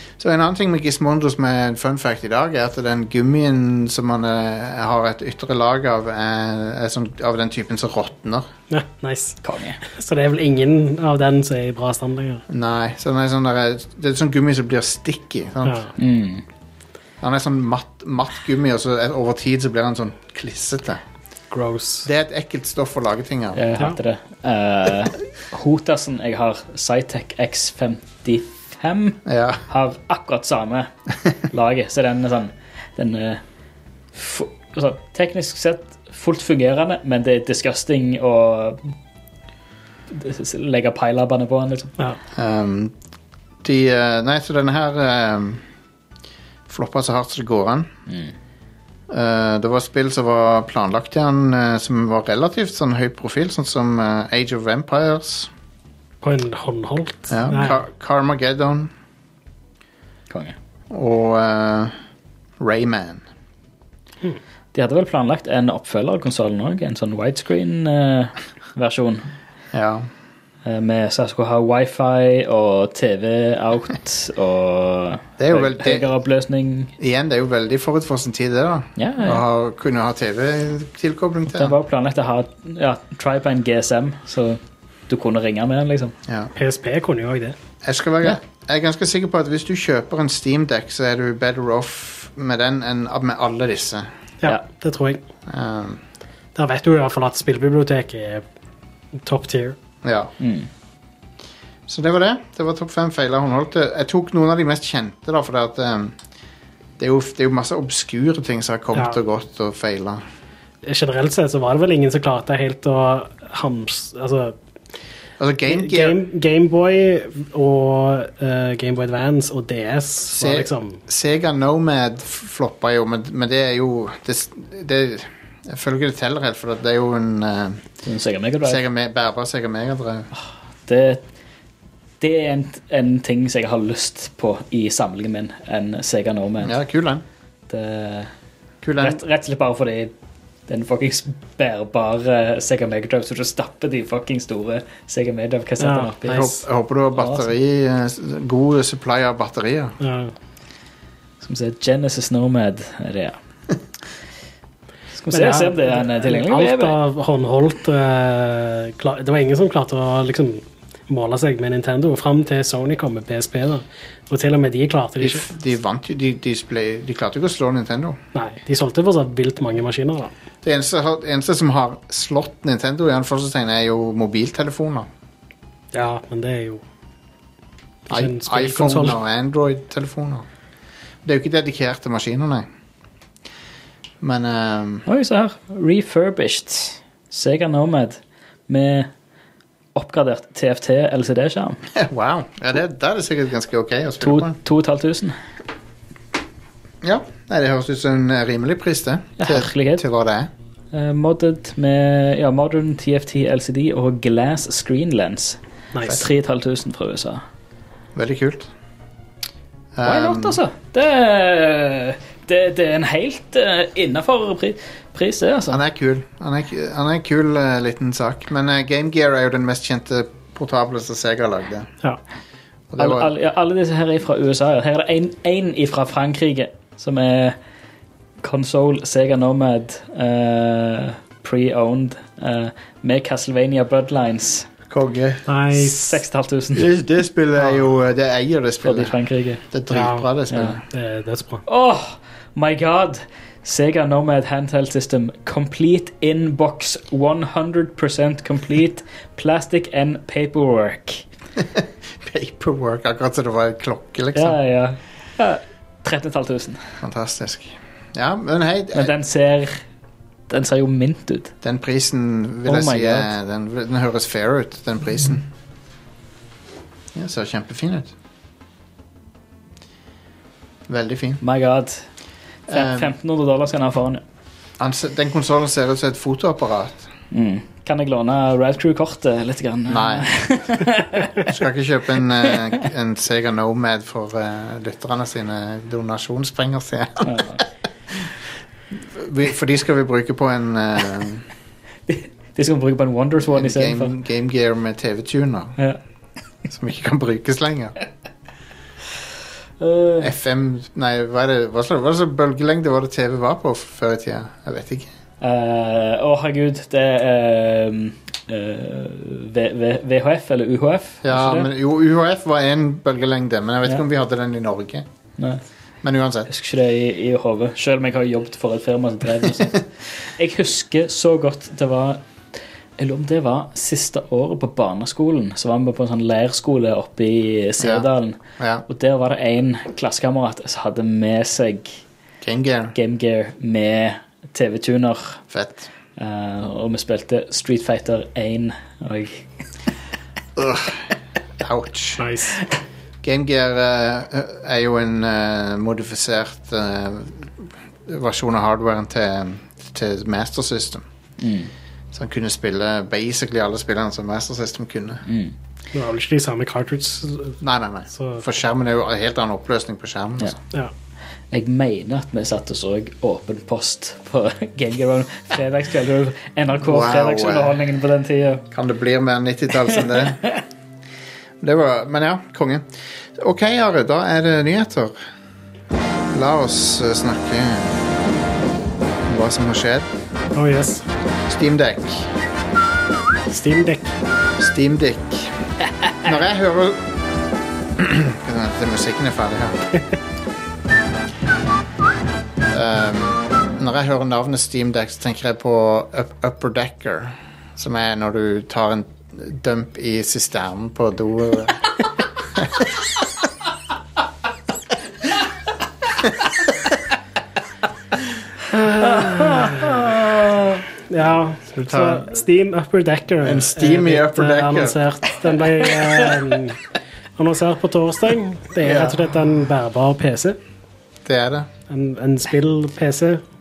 Så En annen ting med Gizmondo som er en fun fact i dag, er at den gummien som man eh, har et ytre lag av, er, er sånn, av den typen som råtner. Ja, nice. Konge. Så det er vel ingen av den som er i bra stand lenger. Nei, så den er sånn der, det er sånn gummi som blir sticky. Sant? Ja. Mm. Han er sånn matt, matt gummi, og så et- over tid så blir han sånn klissete. Gross. Det er et ekkelt stoff å lage ting av. Jeg hater det. Eh, Hotasen jeg har, Cytec X55, Ja. har akkurat samme laget. Så den er sånn den er fu- altså, Teknisk sett fullt fungerende, men det er disgusting å legge peilabbene på den. liksom. Ja. Um, de, eh, nei, så denne her um, floppa så hardt som det går an. Eh, det var spill som var planlagt til han, eh, som var relativt sånn høy profil, sånn som eh, Age of Empires, På en håndholdt. ja, Nei. Car Carmageddon Konge. og eh, Rayman. De hadde vel planlagt en oppfølger av konsollen òg, en sånn eh, widescreen-versjon. Ja. Med så jeg skulle ha wifi og TV out og Det er jo vel- det- høyere oppløsning. Igjen, det er jo veldig forut for sin tid, det, da. Ja, Å ja. ha- kunne ha TV-tilkobling til. Den var jo planlagt å ha ja, Tripine GSM, så du kunne ringe med den, liksom. Ja. PSP kunne jo òg det. Jeg, skal være, Ja. jeg er ganske sikker på at hvis du kjøper en Steamdeck, så er du better off med den enn med alle disse. Ja, Ja. Det tror jeg. Um, Der vet du i hvert fall at spillbiblioteket er top tier. ja. Mm. Så det var det. Det var topp fem feiler hun holdt. Jeg tok noen av de mest kjente, da, for det, at, um, det, er jo, det er jo masse obskure ting som har kommet Ja. og gått og feila. Generelt sett så var det vel ingen som klarte helt å hams... Altså, Altså Game Gear Game- Gameboy og eh, Gameboy Advance og DS var Se- liksom Sega Nomad f- floppa jo, men, men det er jo det, det, Jeg føler ikke det teller helt, for at det er jo en uh, Den Sega Mega Drive. Sega Me- bærbar Sega Megadrive. Det, det er en, en ting som jeg har lyst på i samlingen min, en Sega Norman. Ja, kul den. Det- Kul den. Rett, rett og slett bare fordi den fuckings bærbare Sega Mega Drive, så du stapper de fucking store Sega Mega Drive-kassettene Ja, oppi. Jeg håper, jeg håper du har batteri, eh, s- god supply av batterier. ja. Som sier Genesis Nomad. Er det, ja. Skal vi Men se, ja, se om det er en eh, tilgjengelig Alt baby. av håndholdt eh, klar, Det var ingen som klarte å liksom måle seg med Nintendo fram til Sony kom med PSP. da. Og til og med de klarte De, det f- ikke. de vant jo, de, de, sple- de klarte jo ikke å slå Nintendo. Nei, De solgte fortsatt vilt mange maskiner. da. Det eneste, det eneste som har slått Nintendo, i anførselstegn, er jo mobiltelefoner. Ja, men det er jo ikke en I- spillkonsoll. iPhone og Android-telefoner. Det er jo ikke dedikerte maskiner, nei. Men ehm, Oi, se her. Refurbished Sega Nomad med oppgradert TFT LCD-skjerm. Wow. Ja, det, da er det sikkert ganske OK å To- spille på. 2500. Ja, nei, Det høres ut som en eh, rimelig pris, det. Ja, Til, herlighet. til hva det er. Eh, Modded med ja, modern TFT LCD og glass screen lens. Nice. 3500 fra USA. Veldig kult. Why not, Ehm, altså? Det, er- det, det er en helt uh, innafor pri, pris, det, altså. Han er kul. Han er, ku- han er en kul eh, liten sak. Men eh, Game Gear er jo den mest kjente portable som Sega lagde. Ja. Og det Alle, var, alle, ja, alle disse her er fra USA. ja. Her er det én ifra Frankrike som er Console, Sega Nomad, eh, pre-owned, eh, med Castlevania Bloodlines. Konge. Nice. 6500 Det, det spillet er jo eh, Det eier det fra de spillet. Frankrike. Det er dritbra, det spillet. Det er dødsbra. Oh my god! Sega Nomad Handheld System. Complete inbox. 100 complete. Plastic and paperwork. Paperwork, akkurat som det var en klokke, liksom. Ja, ja. ja 13500. Fantastisk. Ja, men hei, Men den ser Den ser jo mint ut. den prisen vil Oh jeg my si er- den, den høres fair ut, den prisen. Ja, ser kjempefin ut. Veldig fin. My god. Fem- Um, 1500 dollar skal han ha foran. ja. Han se- Den konsollen ser ut som et fotoapparat. Mm. Kan jeg låne Rad Crew-kortet litt? Grann? Nei. Du skal ikke kjøpe en, eh, en Sega Nomad for eh, lytterne sine donasjonspenger, sier jeg. Ja. Vi- For de skal vi bruke på en, eh, De skal bruke på en Wonders One en istedenfor. game, game Gear med TV-tuner. Ja. Som ikke kan brukes lenger. Uh, FM Nei, hva er det Hva slags, hva slags bølgelengde var det TV var på f- før i tida? Jeg vet ikke. Eh, Å, herregud, det er ehm, eh, v v VHF eller UHF? er Ja, ikke det? men, jo, UHF var én bølgelengde, men jeg vet Ja. ikke om vi hadde den i Norge. Nei, Men jeg uansett. husker ikke det i, i hodet, selv om jeg har jobbet for et firma som drev med sånt. Jeg husker så godt det var Jeg lurer om det var siste året på barneskolen. Så var vi på en sånn leirskole oppe i Sørdalen. Ja, Og der var det en klassekamerat som hadde med seg Game Gear. Game Gear med TV-tuner. Fett. eh, og vi spilte Street Fighter 1. Og jeg Ouch. Nice. Game Gear eh, er jo en eh, modifisert eh, versjon av hardwaren til, til Master System. Mm. Så han kunne spille basically alle spillene som Master System kunne. Det var vel ikke de samme cartridges. Nei, nei, nei. Så- For skjermen er jo en helt annen oppløsning på skjermen. Ja. altså. Ja. Jeg mener at vi satt og så Åpen post på Gengeron fredagskveld. Det var NRK Wow. eh. Fredagsunderholdningen på den tida. Kan det bli mer 90-talls enn det? det var, men ja, konge. Ok, Are, da er det nyheter. La oss eh, snakke om hva som har skjedd. Oh yes. Steamdeck. Steam Deck. Steamdick. Når jeg hører Skal vi vente til musikken er ferdig her. Um, når jeg hører navnet Steamdeck, så tenker jeg på up upper decker. Som er når du tar en dump i sisternen på do. Ja, så ta- Steam Upper Decker En Steam i er blitt, Upper eh, Decker. Annonsert. Den ble eh, annonsert på torsdag. Det er Ja. rett og slett en bærbar PC. Det er det. En, en spill-PC.